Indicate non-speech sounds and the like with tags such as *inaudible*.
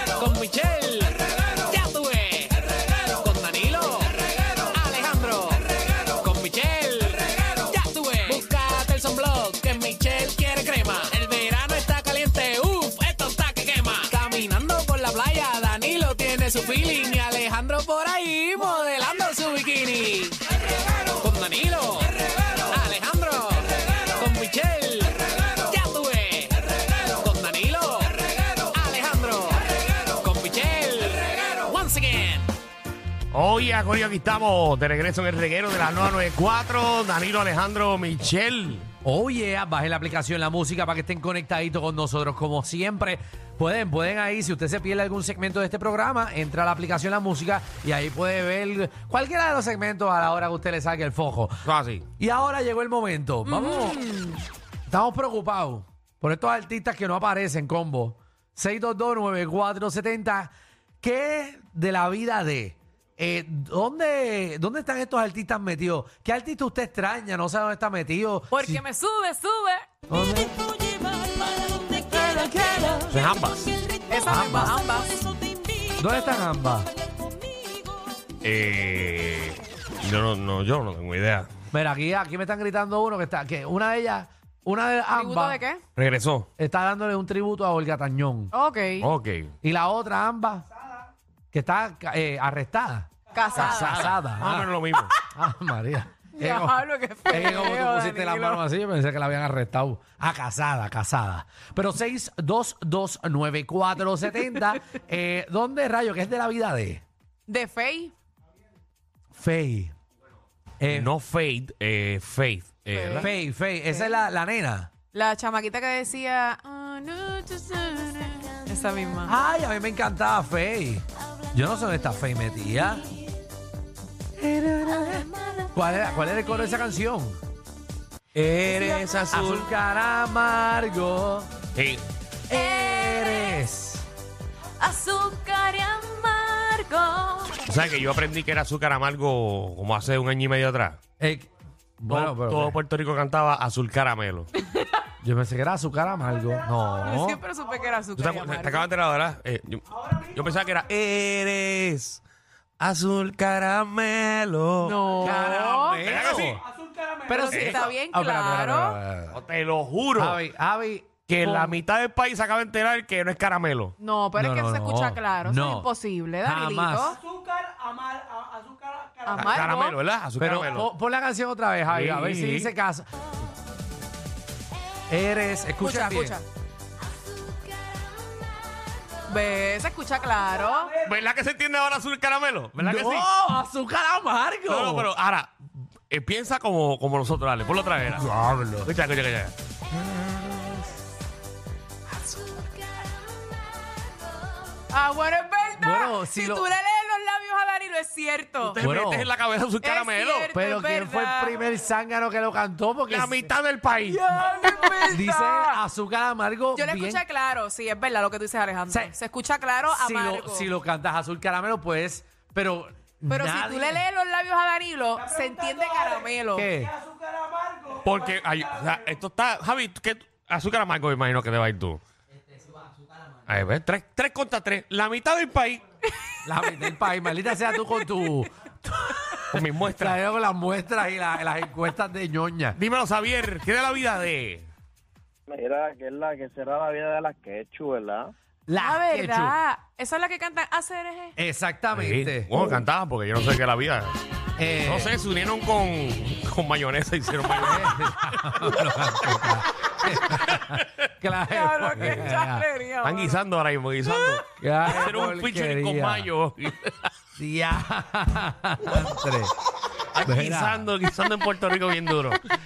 con Michelle, ya tuve, con Danilo, Alejandro, con Michelle, ya tuve, búscate el sunblock que Michelle quiere crema, el verano está caliente, uff, esto está que quema, caminando por la playa, Danilo tiene su feeling y Alejandro por ahí modelando su bikini, con Danilo, Alejandro, con Michelle, ya tuve, con Danilo, Alejandro, con Michelle, once again. Oye, Corillo, aquí estamos de regreso en el reguero de la 994. Danilo Alejandro Michel. Oye, baje la aplicación La Música para que estén conectaditos con nosotros como siempre. Pueden, pueden ahí, si usted se pierde algún segmento de este programa, entra a la aplicación La Música y ahí puede ver cualquiera de los segmentos a la hora que usted le saque el fojo. Casi. Y ahora llegó el momento. Vamos. Estamos preocupados por estos artistas que no aparecen combo. 6229470. ¿Qué de la vida de? Eh, ¿dónde, ¿Dónde están estos artistas metidos? ¿Qué artista usted extraña? No sabe dónde está metido. Porque me sube, sube. ¿Dónde? Son ambas. Esas ambas, ambas. ¿Dónde están ambas? Eh, yo no, no, yo no tengo idea. Mira, aquí, aquí me están gritando uno que está, que una de ellas, una de ¿Tributo ambas de qué? Regresó. está dándole un tributo a Olga Tañón. Oh. Ok. Ok. Y la otra, ambas, que está eh, arrestada. Casada. Casada. Ah, Ah, pero lo mismo. ah, *laughs* María. Es que como- Diablo, qué feo. Es que como tú pusiste la Danilo. mano así, yo pensé que la habían arrestado. Ah, casada, casada. Pero 6229470. eh, ¿Dónde rayo? Que es de la vida de De Fey. Fey. Eh, no Faith, eh, Faith. eh, ¿verdad? Fey, Fey. Esa es la, la nena. La chamaquita que decía. "Oh, no, tú sabes". Esa misma. Ay, a mí me encantaba Fey. Yo no sé dónde está Fey metida. ¿Cuál era, ¿Cuál era el coro de esa canción? Eres azul, amargo. Sí. Eres. Azúcar y amargo. O sea, que yo aprendí que era azúcar amargo como hace un año y medio atrás. Eh, bueno, todo, pero- todo Puerto Rico cantaba azul caramelo. ¿Tú yo pensé que era azúcar amargo. Yo No. siempre supe que era te, azúcar. y acu- te amargo. acabas de enterar, verdad? Eh, yo, yo pensaba que era eres azul caramelo. No. Caramelo. ¿Era que sí? Pero si sí. está bien, Ah, espera, espera, claro. espera, espera. No, Te lo juro. Javi, Javi, que pon- la mitad del país se acaba de enterar que no es caramelo. No, pero No, es que no, se no. escucha claro. Eso No. es imposible, Jamás. Danilito. azúcar amar, a- azúcar caramelo. Amargo. Caramelo, ¿verdad? Azul Pero caramelo. pon, pon la canción otra vez, Javi, a ver Sí. si dice caso. Eres. Escucha, Escucha, bien. escucha. Ve, se escucha claro. ¿Verdad que se entiende ahora azul caramelo? ¿Verdad que no, sí? azúcar amargo. No, no, pero ahora, eh, piensa como, como nosotros, dale, ponlo otra vez. dale. Ah, Escucha, escucha, escucha. Ah, bueno, es verdad. Bueno, si si lo- tú le lees los labios a Danilo, es cierto. Te Bueno. metes en la cabeza azul Es caramelo. cierto. Pero Es ¿quién fue verdad. el primer zángano que lo cantó? Porque La se- mitad del país. Diablo, es verdad. dice azúcar amargo. Yo lo bien- escuché claro. Sí, es verdad lo que tú dices, Alejandro. Sí. Se escucha claro, si amargo. lo, si lo cantas azul caramelo, pues. Pero. Pero si tú nadie- le lees los labios a Danilo, se entiende caramelo. ¿Qué? Azúcar amargo. Porque, ay, o sea, esto está. Javi, ¿tú ¿qué? azúcar amargo, me imagino que te va a ir tú. Ahí ves, tres, tres contra tres. La mitad del país La mitad del país, maldita sea tú con tu. *laughs* con mis *laughs* muestras. Traigo las muestras y la- las encuestas de ñoña. Dímelo, Xavier, ¿qué de la vida de.? Mira, que es la que será la vida de las quechu, ¿verdad? La La quechu. Ah, verdad. Esa es la que cantan Ah, este? hacer *laughs* Exactamente. Sí. Bueno, cantaban porque yo no sé qué es la vida. Eh, No sé, se unieron con, con mayonesa y hicieron mayonesa. claro. eh, Claro, *laughs* qué charlería. Están *laughs* mano. guisando ahora mismo, guisando. Claro, Hicieron un featuring con porquería. mayo. Diantre. Están Verá. guisando, guisando en Puerto Rico bien duro.